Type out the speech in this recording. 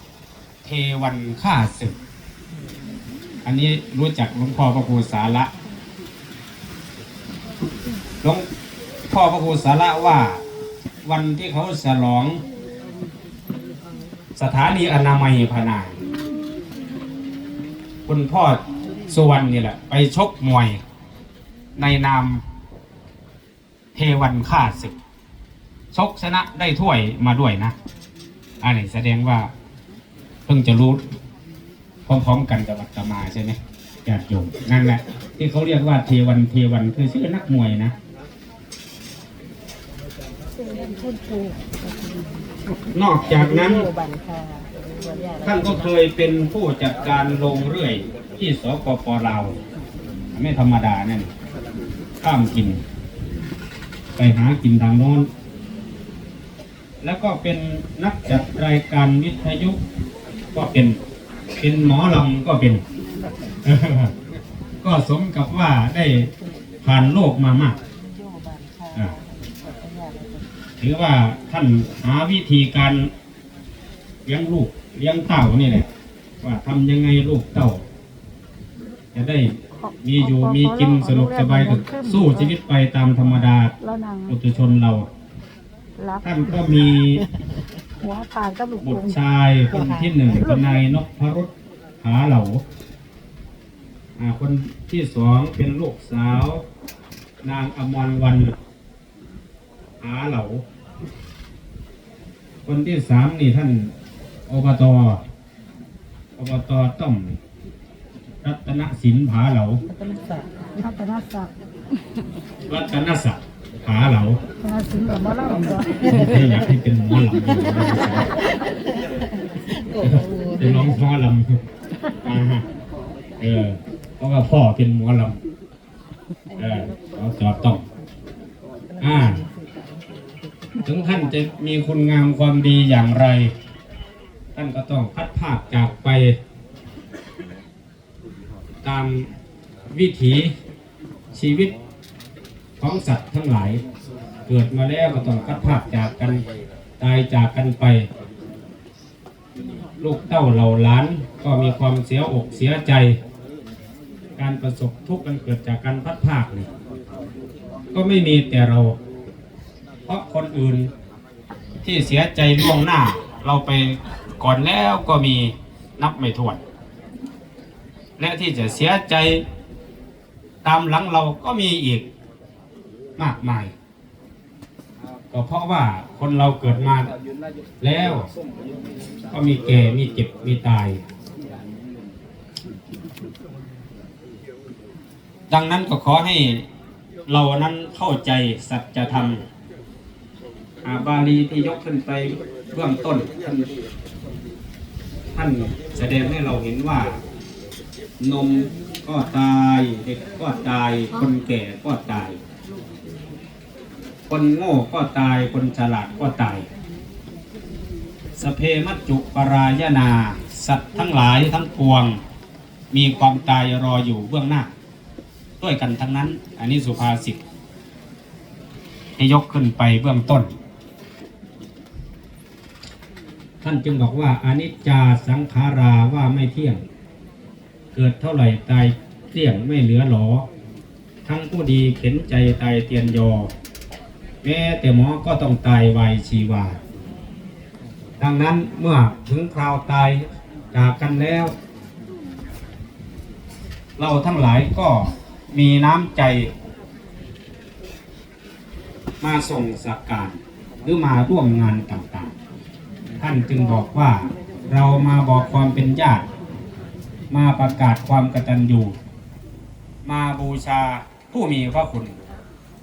เทวันฆ่าศึก อันนี้รู้จักหลวงพ่อพระครูสาระหลวงพ่อพระครูสาระว่าวันที่เขาฉลอง สถานีอนามัยพนายคุณพ่อสุวรรณนี่แหละ ไปชกมวยในนาม เทวันฆ่าศึก ชกชนะได้ถ้วยมาด้วยนะ อันนี้แสดงว่า เพิ่งจะรู้พร้อมๆกันกับอัตมาใช่ไหมญาติโยมนั่นแหละ ที่เขาเรียกว่าเทวันเทวันคือชื่อนักมวยนะนอกจากนั้น ท่านก็เคยเป็นผู้จัดการโรงเรื่อย ที่สปปลาว ไม่ธรรมดานั่นข้ามกิน ไปหากินทางโน้น แล้วก็เป็นนักจัดรายการวิทยุก็เป็น เป็นหมอลำก็เป็น ก็สมกับว่าได้ผ่านโลกมามาก ถือว่าท่านหาวิธีการเลี้ยงลูกเลี้ยงเต่านี่แหละว่าทำยังไงลูกเต่า จะได้ มีอยู่มีกินสนุกสบายก็สู้ชีวิตไปตามธรรมดาแล้วนางปุถุชนเรารับท่านก็มีหัวปานกับลูกบุโป่ตงรชายคนที่หนึ่งเป็นนายนพรุษหาเหลาอ่าคนที่สองเป็นลูกสาว นางอมรวันหาเหลาคนที่สามนี่ท่านอบตอบตต้อม รัตนสินผาเหลา รัตนศักดิ์รัตนศักดิ์รัตนศักดิ์ป๋าเหลามาสิงกับมาเล่าก่อนผมแค่อยากให้เป็นหมอลำอยู่เป็นร้องหมอลำอ่าฮะเออเพราะว่าพ่อเป็นหมอลำเออเราตอบต้องอ่าถึงท่านจะมีคุณงามความดีอย่างไร ท่านก็ต้องพัดภาคจากไป ตามวิถีชีวิตของสัตว์ทั้งหลาย เกิดมาแล้วก็ต้องพัดภาคจากกันตายจากกันไป ลูกเต้าเหล่าหลานก็มีความเสียอกเสียใจ การประสบทุกข์มันเกิดจากการพัดภาคนี่ก็ไม่มีแต่เรา เพราะคนอื่นที่เสียใจล่วงหน้า เราไปก่อนแล้วก็มีนับไม่ถ้วน และที่จะเสียใจตามหลังเราก็มีอีกมากมาย ก็เพราะว่าคนเราเกิดมาแล้ว ก็มีแก่มีเจ็บมีตาย ดังนั้นก็ขอให้เรานั้นเข้าใจสัจธรรมอาบาลีที่ยกขึ้นไปเบื้องต้น ท่านท่านแสดงให้เราเห็นว่า นมก็ตายเด็กก็ตาย คนแก่ก็ตาย คนโง่ก็ตาย คนฉลาดก็ตาย สเพมัจจุปรายนา สัตว์ทั้งหลายทั้งปวง มีความตายรออยู่เบื้องหน้า ด้วยกันทั้งนั้น อันนี้สุภาษิตให้ยกขึ้นไปเบื้องต้น ท่านจึงบอกว่าอนิจจาสังขาราว่าไม่เที่ยง เกิดเท่าไหร่ตายเที่ยงไม่เหลือหลอ ทั้งผู้ดีเข็นใจตายเตียนยอ แม้แต่หมอก็ต้องตายวายชีวา ดังนั้นเมื่อถึงคราวตายจากกันแล้ว เราทั้งหลายก็มีน้ำใจ มาส่งสักการหรือมาร่วมงานต่างๆ ท่านจึงบอกว่าเรามาบอกความเป็นญาติ มาประกาศความกตัญญูมาบูชาผู้มีพระคุณ